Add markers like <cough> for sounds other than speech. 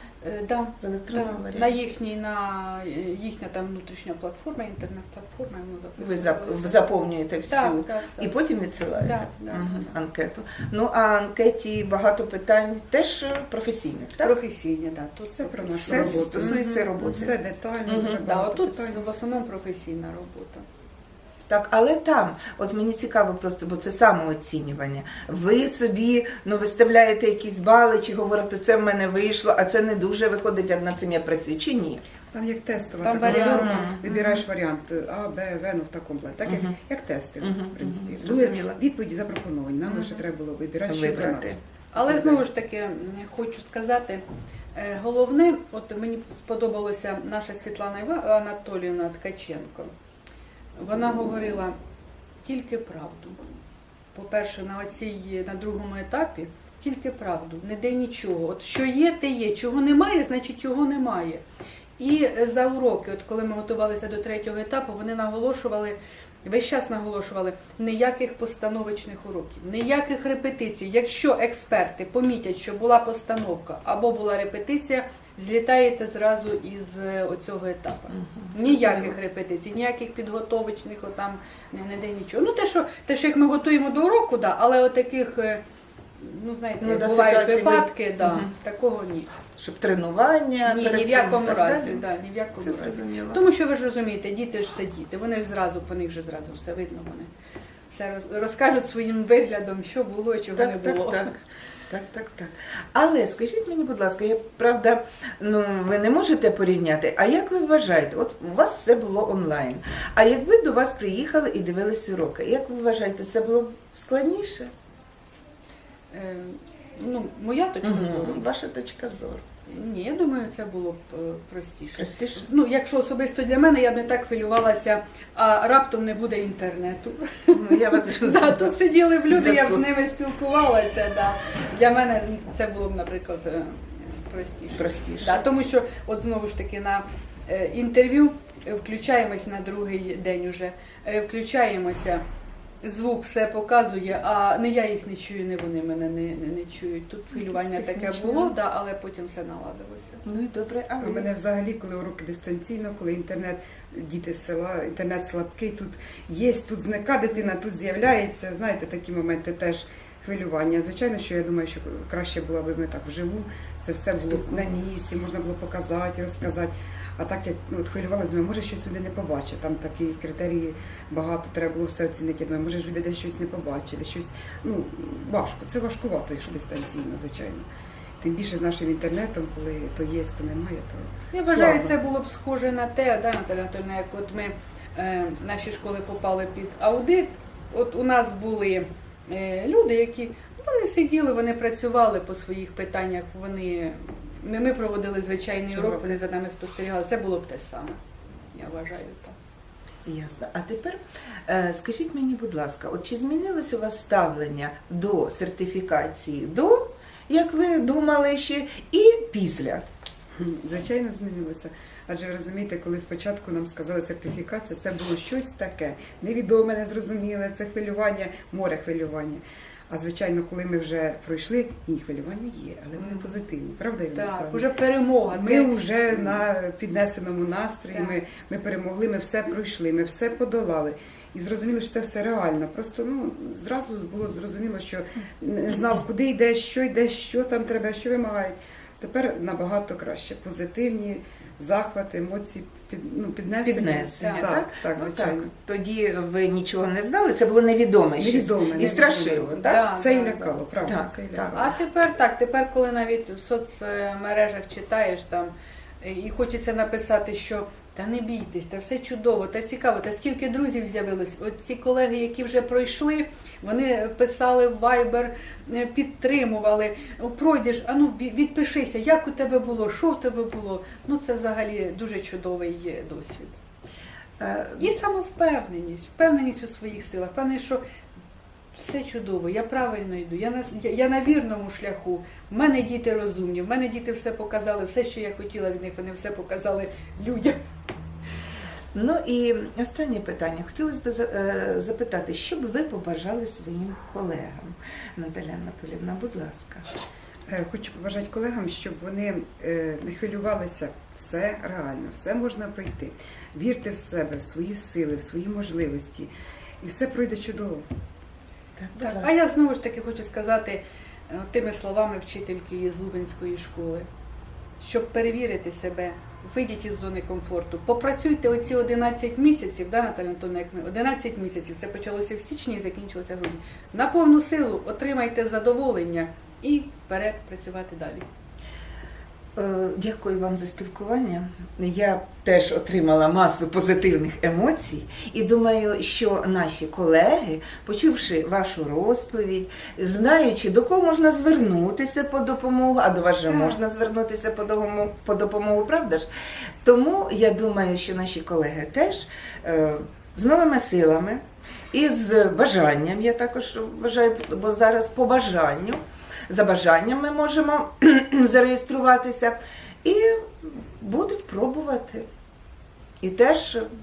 Е, да, В да, на їхній, на е, їхня там внутрішня платформа, інтернет-платформа, воно Ви зап- заповнюєте всю Так, так, так. і потім відсилаєте Да, да, Мгм, да. анкету. Ну а анкеті багато питань теж е, професійних, так? Професійні, да, тут Все про нашу Все роботу. стосується роботи. Все детально, Мгм. вже Да, отут питань. в основному професійна робота. Так, але там, от мені цікаво просто, бо це самооцінювання. Ви собі ну, виставляєте якісь бали, чи говорите, це в мене вийшло, а це не дуже виходить, а над цим я працюю, чи ні? Там як тестова Там така варіант. форма, вибираєш варіант А, Б, В, ну в такому плані. Так як, Мгм. як тести, Мгм, в принципі. мгм, Були зрозуміла. відповіді запропоновані. Нам лише треба було вибирати, що для нас. Вибрати. Але знову ж таки м, хочу сказати, е, головне, от мені сподобалася наша Світлана Іва- Анатоліївна Ткаченко. Вона говорила тільки правду. По-перше, на оцій, на другому етапі тільки правду, не де нічого. От що є, те є. Чого немає, значить його немає. І за уроки, от коли ми готувалися до третього етапу, вони наголошували, весь час наголошували, ніяких постановочних уроків, ніяких репетицій. Якщо експерти помітять, що була постановка або була репетиція, злітаєте зразу із е, оцього етапу. Мгм, Ніяких репетицій, ніяких підготовочних, отам не, не де нічого. Ну те, що те, що як ми готуємо до уроку, да, але отаких, е, ну знаєте, Ну, бувають ситуації ви- випадки, да, Мгм. такого ні. Щоб тренування, Ні, ні в якому так разі, да, ні в якому Це разі. зрозуміло. Тому що ви ж розумієте, діти ж це діти. Вони ж зразу, по них же зразу все видно. Вони все розкажуть своїм виглядом, що було, чого не було. так, так. Так, так, так. Але скажіть мені, будь ласка, я правда, ну ви не можете порівняти. А як ви вважаєте? От у вас все було онлайн. А якби до вас приїхали і дивилися уроки, як ви вважаєте, це було б складніше? Е, ну, моя точка зору. Ваша точка зору. Ні, я думаю, це було б е, простіше. Простіше? Ну, якщо особисто для мене, я б не так хвилювалася, а раптом не буде інтернету. Ну, я вас <laughs> Да, тут сиділи б люди, я б з ними спілкувалася. Да. Для мене це було б, наприклад, е, простіше. Простіше. Да, тому що, от знову ж таки, на е, інтерв'ю включаємось на другий день уже, включаємося, звук все показує, а не я їх не чую, не вони мене не, не, не чують. Тут хвилювання таке було, да, але потім все наладилося. Ну і добре, а У ви? мене взагалі, коли уроки дистанційно, коли інтернет, діти з села, інтернет слабкий, тут є, тут зникає дитина, тут з'являється. Знаєте, такі моменти теж хвилювання. Звичайно, що я думаю, що краще було б ми так вживу. Це все було б на місці, можна було показати, розказати. А так я ну, от хвилювалася, думаю, може щось люди не побачить. Там такі критерії багато треба було все оцінити. Я думаю, може ж люди десь щось не побачили, щось ну важко. Це важкувато, якщо дистанційно, звичайно. Тим більше з нашим інтернетом, коли то є, то немає, то Я вважаю, це було б схоже на те, да, Наталя Анатольовна, як от ми е, наші школи попали під аудит. От у нас були е, люди, які ну, вони сиділи, вони працювали по своїх питаннях. Вони ми, ми проводили звичайний урок, вони за нами спостерігали. Це було б те саме. Я вважаю так. Ясно. А тепер е, скажіть мені, будь ласка, от чи змінилось у вас ставлення до сертифікації до, як ви думали ще, і після? Звичайно, змінилося. Адже ви розумієте, коли спочатку нам сказали сертифікація, це було щось таке невідоме, незрозуміле, це хвилювання, море хвилювання. А звичайно, коли ми вже пройшли, ні, хвилювання є, але вони позитивні, правда? Ірина Так, Михайлівна? уже перемога. Ми Те- вже на піднесеному настрої, Так. ми, ми перемогли, ми все пройшли, ми все подолали. І зрозуміло, що це все реально. Просто ну зразу було зрозуміло, що не знав, куди йде, що йде, що там треба, що вимагають. Тепер набагато краще. Позитивні захвати, емоції, під, ну, піднесення. Піднесення, Так, так? так, Ну, звичайно. Тоді ви нічого не знали, це було невідоме щось. Невідоме, І невідоме. страшило, так? Да, Це і да, лякало, правда. Так, це і так. лякало. А тепер так, тепер, коли навіть в соцмережах читаєш там і хочеться написати, що та не бійтесь, та все чудово, та цікаво, та скільки друзів з'явилось. От ці колеги, які вже пройшли, вони писали в Viber, е, підтримували. Пройдеш, а ну відпишися, як у тебе було, що в тебе було. Ну це взагалі дуже чудовий є досвід. Е, І самовпевненість, впевненість у своїх силах, впевненість, що все чудово, я правильно йду, я на, я, я на вірному шляху. В мене діти розумні, в мене діти все показали, все, що я хотіла від них, вони все показали людям. Ну і останнє питання. Хотілося б за- е, запитати, що б ви побажали своїм колегам? Наталя Анатолівна, будь ласка. Е, Хочу побажати колегам, щоб вони е, не хвилювалися. Все реально, все можна пройти. Вірте в себе, в свої сили, в свої можливості, і все пройде чудово. Так, Так, а я знову ж таки хочу сказати тими словами вчительки із Лубенської школи, щоб перевірити себе, вийдіть із зони комфорту, попрацюйте оці 11 місяців, да, Наталя Антоновна, як ми 11 місяців, це почалося в січні і закінчилося в грудні. На повну силу отримайте задоволення і вперед працювати далі. Е, Дякую вам за спілкування. Я теж отримала масу позитивних емоцій і думаю, що наші колеги, почувши вашу розповідь, знаючи, до кого можна звернутися по допомогу, а до вас же можна звернутися по допомогу, по допомогу, правда ж? Тому я думаю, що наші колеги теж е, з новими силами і з бажанням, я також вважаю, бо зараз по бажанню. За бажанням ми можемо <clears throat> зареєструватися і будуть пробувати. І теж